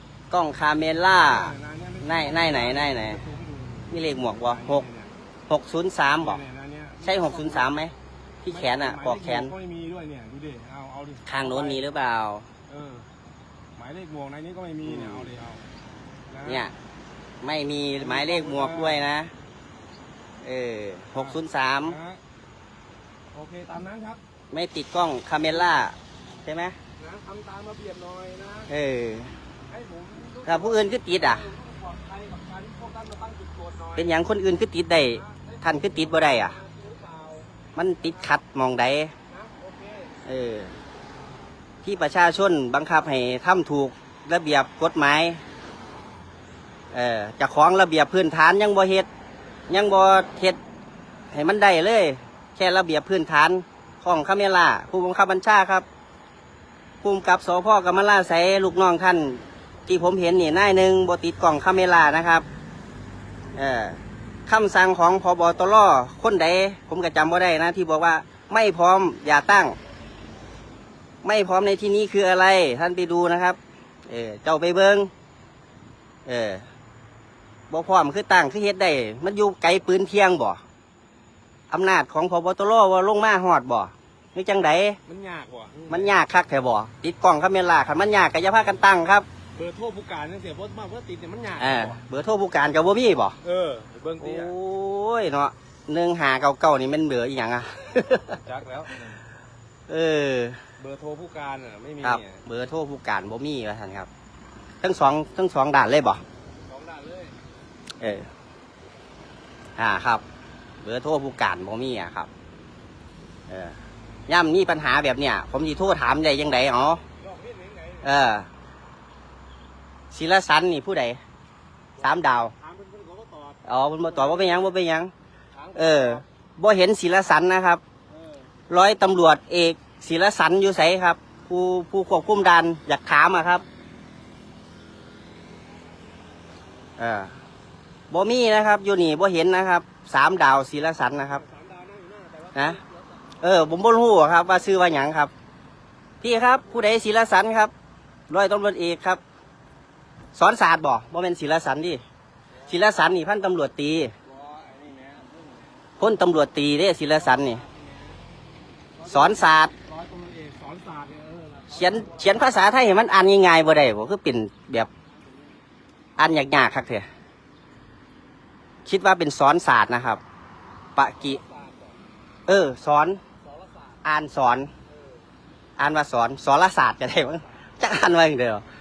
กล้องคาเมล่านายเยในในไหนในไหน นี่เลขหมวกบ่หกหกศูนย์สามบอกเนี่ยเนี่ยเนี่ยใช่หกศูนย์สามไหมที่แขนอะปลอกแขน ก็ไม่มีด้วยเนี่ยดูดิเอาเอาดิข้างโน้นมีหรือเปล่า เออหมายเลขหมวกในนี้ก็ไม่มีเนี่ยเอาดิเอาะ เนี่ย ไม่มีหมายเลขหมวกด้วยนะ เออหกศูนย์สามนะฮะโอเคตามนั้นครับ ไม่ติดกล้องคาเมล่าใช่ไหมนะทำตามระเบียบหน่อยนะ เออให้ผมรู้สึกถ้าผู้อื่นคือติดอะ ปลอดภัยกับการที่พวกท่านมาตั้งจุดตรวจหน่อยเป็นอย่างคนอื่นคือติดได้ท่านคือติดบ่ได้อะ หรือเปล่ามันติดขัดมองใดนะโอเค เออ ที่ประชาชนบังคับให้ทำถูกระเบียบกฎหมาย เออจะของระเบียบพื้นฐานยังบ่เฮ็ดยังบ่เฮ็ดให้มันได้เลย แค่ระเบียบพื้นฐานของคาเมล่าผู้บังคับบัญชาครับภูมิกับสพกำมะลาใสลูกน้องท่านที่ผมเห็นนี่นายหนึ่งบติดกล่องคาเมล่านะครับเออคำสั่งของพอบอตรคนใดผมก็จำบ่ได้นะ ที่บอกว่าไม่พร้อมอย่าตั้ง ไม่พร้อมในที่นี้คืออะไร ท่านไปดูนะครับ เออเจ้าไปเบิงเออ บ่พร้อมคือตั้งคือเฮ็ดได้มันอยู่ไกลปืนเที่ยงบ่อำนาจของพบตรว่าลงมาฮอดบ่นี่จังไดมันยากว่ะมันยากคักแท้บ่ติดกล้องคาเมล่าคันมันยากก็อย่าพากันตั้งครับเบอร์โทรผู้การนั่นเสียเพราะว่าเพื่อติดเนี่ยมันยากเออว่ะเบอร์โทรผู้การก็บ่มีบ่เออเบิ้งโอตีอะ้ยเนาะหนึ่งหาเก่าๆนี่มันเบื่ออีหยังอะจักแล้ว เออ เบอร์โทรผู้การอะไม่มีครับอะเบอร์โทรผู้การบ่มีว่าท่านครับ ทั้งสองทั้งสองด่านเลยบ่ สองด่านเลย เออ อ่าครับ เบอร์โทรผู้การบ่มีอะครับ เออย่ำมีปัญหาแบบเนี้ยผมสิโทรถามได้ยังไงอ๋อลอกเล่นไหนเออศิลสันนี่ผู้ใดสามดาวถามเพื่อนๆเขาก็ตอบอ๋อมันบ่ตอบว่าเป็นหยังว่าเป็นหยังถามเออบ่เห็นศิลสันนะครับเออร้อยตำรวจเอกศิลสันอยู่ไสครับ ผู้ผู้ควบคุมด่านอยากถามอะครับ เออ บ่มีนะครับ อยู่นี่บ่เห็นนะครับสามดาวศิลสันนะครับสามดาวนั่งอยู่หน้าแต่ว่านะเออ ผมบ่รู้ครับ ว่าซื้อว่าหยังครับ พี่ครับผู้ใดศิลสันครับร้อยตำรวจเอกครับ สอนศาสตร์บ่บ่เป็นศิลสันดิศิลสันนี่พันตำรวจตีพ้นตำรวจตีเด้ศิลสันนี่ สอนศาสตร์เชียเออเขียนเขียนภาษาไทยให้มันอ่านง่ายๆบ่ได้บ่คือเป็นแบบอ่านยากๆครับเถอะ คิดว่าเป็นสอนศาสตร์นะครับ ปะกิ เออ สอน อ่านสอน อ่านว่าสอน สอนศาสตร์จะได้มั้งจะอ่านว่าอย่างเดียว